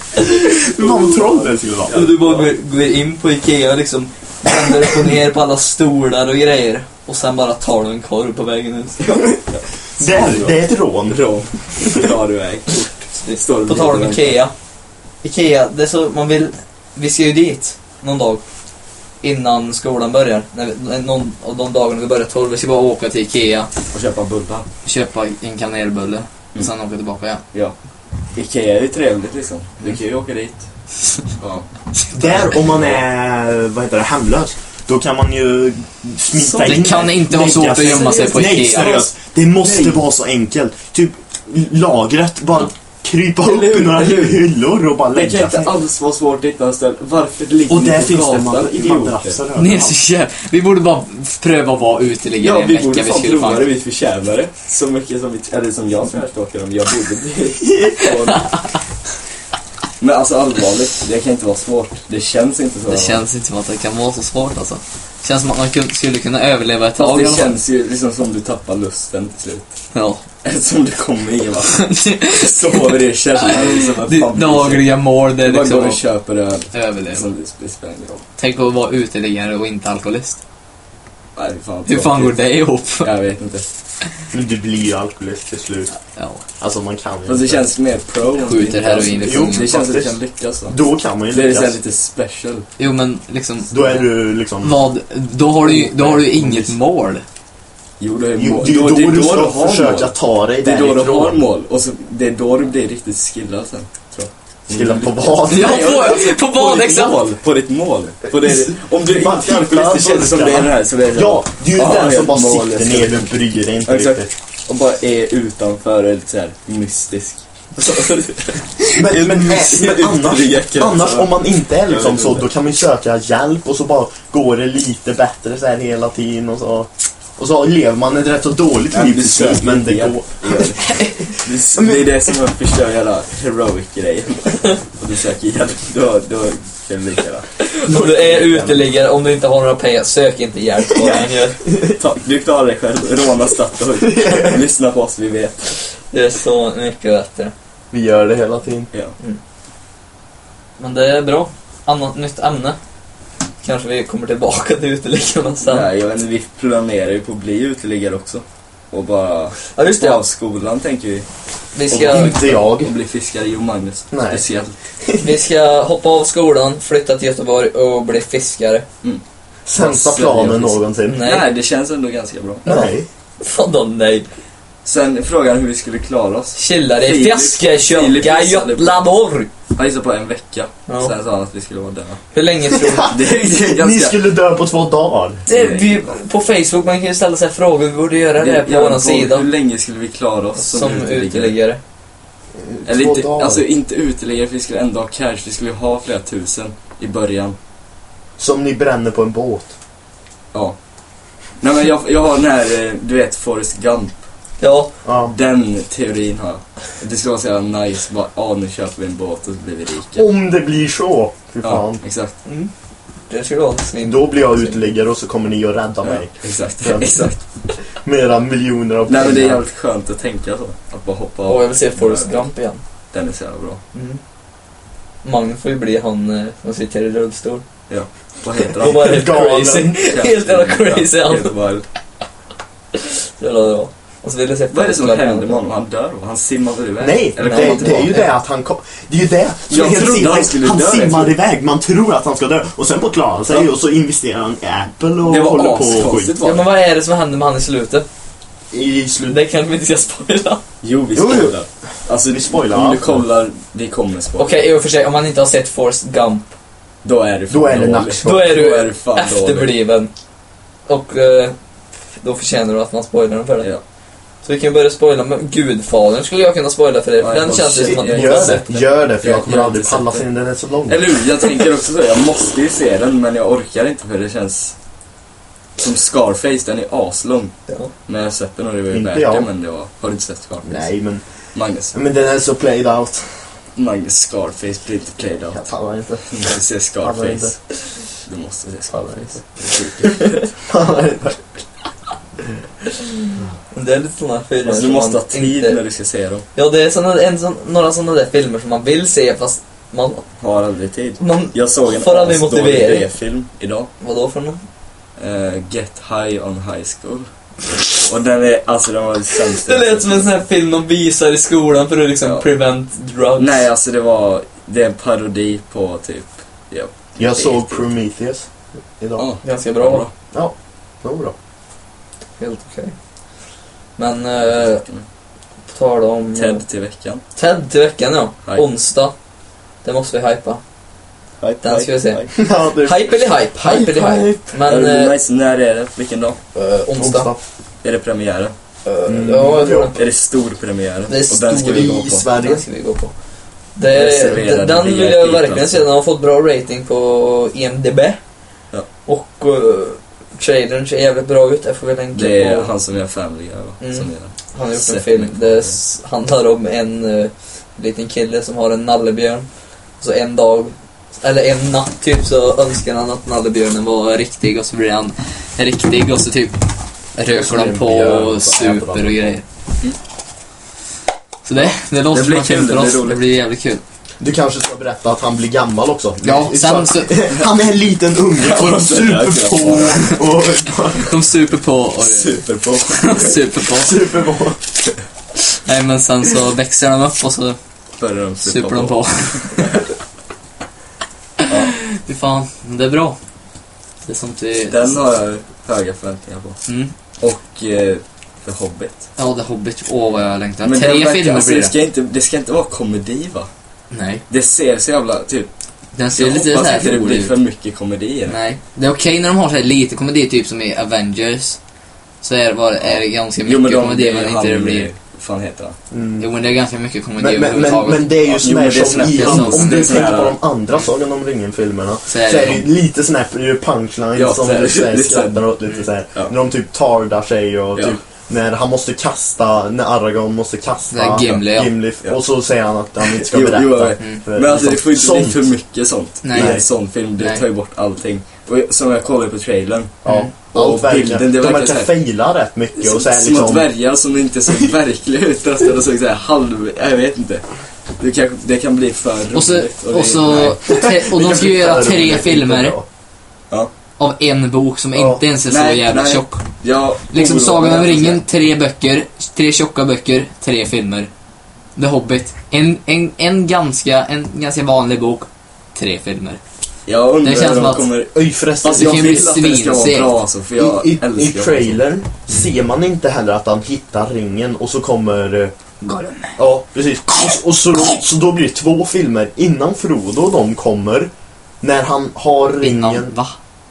Vad en troll det skulle vara. Du bara går- går in på Ikea och liksom vänder upp och ner på alla stolar och grejer. Och sen bara tar du en korv på vägen ut. Det, det är ett rån. rån. Drar iväg fort. Det står På tal om Ikea. Ikea, det är så man vill... Vi ska ju dit någon dag. Innan skolan börjar. När vi- när Någon av de dagarna vi börjar 12. Vi ska bara åka till Ikea. Och köpa en bulla. Köpa en kanelbulle. Och Mm. sen åka tillbaka igen. Ja. Ikea är ju trevligt liksom. Du kan ju åka dit. Ja. Där om man är, vad heter det, hemlös. Då kan man ju Så smita Det in. kan inte vara alltså, svårt att gömma sig på Nej, Ikea. seriöst. Det måste Nej. vara så enkelt. Typ lagret, bara krypa upp Eller hur? i några Eller hur? hyllor och bara Det kan lägga inte sig. alls vara svårt att hitta en ställe. Varför ligger Och ni där på finns det gatan, mad- idioter? Ni madrasser är alltså. överallt. så jävla... Vi borde bara pröva att vara uteliggare Ja, i en vi vecka. borde Vi fan skulle prova det. fan... Vi förtjänar det. Så mycket som, vi, eller som jag förespråkar om jag borde bli. Men alltså allvarligt, det kan inte vara svårt. Det känns inte så. Det känns inte som att det kan vara så svårt alltså. Det känns som att man kun- skulle kunna överleva ett Fast tag. i alla det fall. känns ju liksom som du tappar lusten till slut. Ja. Eftersom du kommer ingen vart. Sover i källaren som en Ditt familj. dagliga mål, det är Du bara liksom går och att köper öl. överleva. Som det sp- spelar ingen roll. Tänk på att vara uteliggare och inte alkoholist. Nej, fy fan. Hur fan går det ihop? Jag vet inte. Men Du blir ju alkoholist till slut. Ja. Alltså man kan ju Fast det inte. känns mer pro. om du Skjuter inte- heroin i Jo, pungen. det känns att du Faktiskt. kan lyckas. va? Då kan man ju Det är så här lyckas. lite special. Jo men liksom... Då är du liksom... Vad, då har du ju, då har du ju inget mål. Jo, det är Jo, mål. det är ju det då är du då ska har försöka mål. ta dig Det är då du har därifrån. mål. Och så, det är då du blir riktigt skillad sen, tror jag. Skillad på vad? Ja, på, på vad ditt exakt? mål, på ditt mål. På det, om du inte Man är alkoholist, det känns som det är den här. Så det är så här, Ja, du är ju "Ah, den jag som bara har mål, jag sitter ska ner, du bryr dig inte Ja, exakt. riktigt. Och bara är utanför och är lite såhär mystisk. Men, men, mysig men annars, uteliggare. annars om man inte är Jag liksom vet så, inte. då kan man ju söka hjälp och så bara går det lite bättre så här hela tiden och så. Och så lever man ett rätt så dåligt Ja, liv du till slut, söker men det hjälp. går. Det, det är det som har förstör hela heroic-grejen. Och du söker hjälp, då, då kan du lika bra. Om du är uteliggare, om du inte har några pengar, sök inte hjälp. vad än gör. Ta- Du klarar dig själv, råna Statoil. Lyssna på oss, vi vet. Det är så mycket bättre. Vi gör det hela tiden. Ja. Men det är bra. Annat nytt ämne. Kanske vi kommer tillbaka till uteliggarna sen. Nej, jag vet inte, vi planerar ju på att bli uteliggare också. Och bara... Ja, just det. Av ja. skolan tänker vi. Vi Och ska, inte jag. Och bli fiskare, jo Magnus. Nej. Speciellt. vi ska hoppa av skolan, flytta till Göteborg och bli fiskare. Sämsta Sverige planen finns. någonsin. Nej. Alltså, Nej. det känns ändå ganska bra. Nej. Vadå nej? Sen är frågan hur vi skulle klara oss. Chilla dig. Filip- Fiske, Filip köka, pissade på- Götlaborg! Han gissade på en vecka. Ja. Sen sa han att vi skulle vara döda. Hur länge tror du? Det är Ni ganska... skulle dö på två dagar. Det, är vi, på Facebook man kan ju ställa sig frågor, vi borde göra det, på jag våran vet inte Hur sida. länge skulle vi klara oss som, Som uteliggare. Eller två inte, dagar. alltså inte uteliggare för vi skulle ändå ha cash. Vi skulle ju ha flera tusen i början. Som ni bränner på en båt. Ja. Nej men jag, jag har den här, eh, du vet Forrest Gump. Ja, Ja. Den teorin har jag. Det skulle vara så jävla nice. Bara, ja nu köper vi en båt och så blir vi rika. Om det blir så. Fy Ja, fan. exakt. mm. det skulle vara snyggt. Då blir jag uteliggare och så kommer ni att rädda Ja, mig. exakt. Ja. exakt. Med era miljoner av Nej men det är pengar. jävligt skönt att tänka så. Att bara hoppa Och av. jag vill se Forrest Gump igen. Den är så jävla bra. Mm. Magnus får ju bli han eh, som sitter i rullstol. Vad heter Och han? bara helt Galen. crazy. Helt jävla crazy han. Jävla bra. Och så vill jag se Vad är det som Forrest Gump händer med igen. honom? Han dör va? Han simmar väl iväg? Nej, Eller det, kommer han det är ju tillbaka? det att han kom, Det är ju det som Jag är helt trodde sinnessjukt. han skulle Han dö, simmar jag iväg, man tror att han ska dö. Och sen på klarar han sig Ja. och så investerar han i Apple och Det var håller på och skit. askonstigt Ja var men det. vad är det som händer med han i slutet? I Mm. slutet. Det kanske vi inte ska spoila. Jo, vi Jo, jo. spoilar. Alltså, Vi spoilar Om du allt. kollar, vi kommer spoila. Okej, i och för sig om man inte har sett Forrest Gump, Då är du fan Då är det dålig. nacksport. då är Då är du du fan dålig. efterbliven. Och eh, då förtjänar du att man spoilar den för dig. Ja. Så vi kan börja spoila med Gudfadern skulle jag kunna spoila för dig, för Ja, den jag känns ju måste- som att jag- man jag- har Gör sett det, gör det för Jag- jag kommer jag har aldrig inte sett palla det. sig in, den är så lång. Eller hur? Jag tänker också så, jag måste ju se den, men jag orkar inte för det känns... Som Scarface, den är aslång. Ja. Men jag har sett den och det var ju Inte värt det, jag. men det var... Har du inte sett Scarface? Nej men, Magnus. men den är så played out. Magnus, Scarface blir inte played out. Jag pallar inte. Du måste se Pallar inte. Scarface. Du måste se Pallar inte. Scarface. Pallar inte. Men Det är lite sådana filmer Alltså, du som måste man ha tid inte... när du ska se dem. Ja, det är såna, en, sån, några sådana där filmer som man vill se fast man... Har aldrig tid. man Jag såg en Får aldrig asdålig motivering. B-film idag. vadå för någon? Eh, Get High on High School. Och den är, alltså den var det sämsta. Det lät som en sån här film de visar i skolan för att liksom Ja. prevent drugs. Nej, alltså det var, det är en parodi på typ, ja. Jag såg Prometheus idag. Ja, Ganska bra. bra. Jodå. Helt okej. Men, eh, på tal om... Ted till veckan. Ted till veckan ja. Hype. Onsdag. Det måste vi hypa. Den ska vi se. hype. Ja, det- Hype eller hype? Hype eller hype? Men, är eh, det nice, när är det? Vilken dag? eh, onsdag. Är det premiären? Eh, Mm. Ja, jag tror det. Är det stor premiär? Det är Och den ska stor vi gå I på. Den Sverige. ska vi gå på. Det, Reserverade den vill jag VIP-platser. verkligen se. Den har fått bra rating på E IMDB. Ja. Och uh, trailern ser jävligt bra ut. Jag får väl länka Det är på... han som gör Family Guy va? Mm. Som är den. Han har gjort en Sätt film. mig på Det det. s- handlar om en eh, liten kille som har en nallebjörn. Så en dag, eller en natt typ, så önskar han att nallebjörnen var riktig och så blir han riktig och så typ så röker blir de det på en björn och och så äter de. super och grejer. Så det, det låter Det som blir en film kul, för det blir oss. Det roligt. blir jävligt kul. Du kanske ska berätta att han blir gammal också. Ja, Så sen att- så, Han är en liten unge och de super på och de super på och Superpå. super på. super på. Nej men sen så växer de upp och så Börjar de super de på. Ja. Fy fan, det är bra. Det är sånt vi... Den har jag höga förväntningar på. Mm. Och eh, The Hobbit. Ja, The Hobbit. Åh, vad jag längtar. Men den Tre verkar- filmer alltså, blir det. det. Ska inte, det ska inte vara komedi va? Nej. Det ser så jävla, typ, Den ser jag lite så hoppas här inte det rolig blir ut. för mycket komedi i den. Nej. Det är okej när de har så här lite komedi, typ som i Avengers. Så är det, bara, är det ganska mycket Jo men de, komedi, det är men han, inte det blir... vad fan heter han? Eh, Jo, men det är ganska mycket komedi Mm. Men, men, men, överhuvudtaget. men det är ju Jo, men det Snap som i, snappar om, jag så. om Det du är så tänker här- på de andra Sagan om ringen-filmerna så Så är är det det ju lite Snap, det är ju punchlines Ja, som så är du det. säger Det är så här- skrattar åt lite så här. Ja. När de typ tardar sig och Ja. typ när han måste kasta, när Aragorn måste kasta Det är Gimli, ja. Ja. och så säger han att han inte ska Jo, berätta. jo, jag vet. Mm. För liksom Men alltså det får inte bli sånt. för mycket sånt. Nej. I en sån film, det Nej. tar ju bort allting. Och jag- som jag kollade på trailern. Ja, Mm. allt Och verkar, bilden, det de verkar verkar så här- fejla rätt mycket och så här som att liksom... dvärgar som inte ser verkliga ut nästan. Och så, så här, halv, jag vet inte. Det kan, det kan bli för roligt. Och så, det- och, så, nej. och, te, och de ska ju göra tre filmer Ja. av en bok som Ja. inte ens är så Nej, jävla nej. tjock. Jag Liksom oroar Sagan om mig. alltså. ringen, tre böcker, tre tjocka böcker, tre filmer. The Hobbit, en, en, en, ganska, en ganska vanlig bok, tre filmer. Jag undrar Det känns om som de att- kommer... Öj förresten, Alltså Det jag kan bli vill att den ska vara svinsegt. bra alltså, för jag I, i, I älskar trailern ser man inte heller att han hittar ringen och så kommer eh, Gollum. Ja, precis. Och, och så, så då blir det två filmer innan Frodo och de kommer. När han har ringen. Innan, va?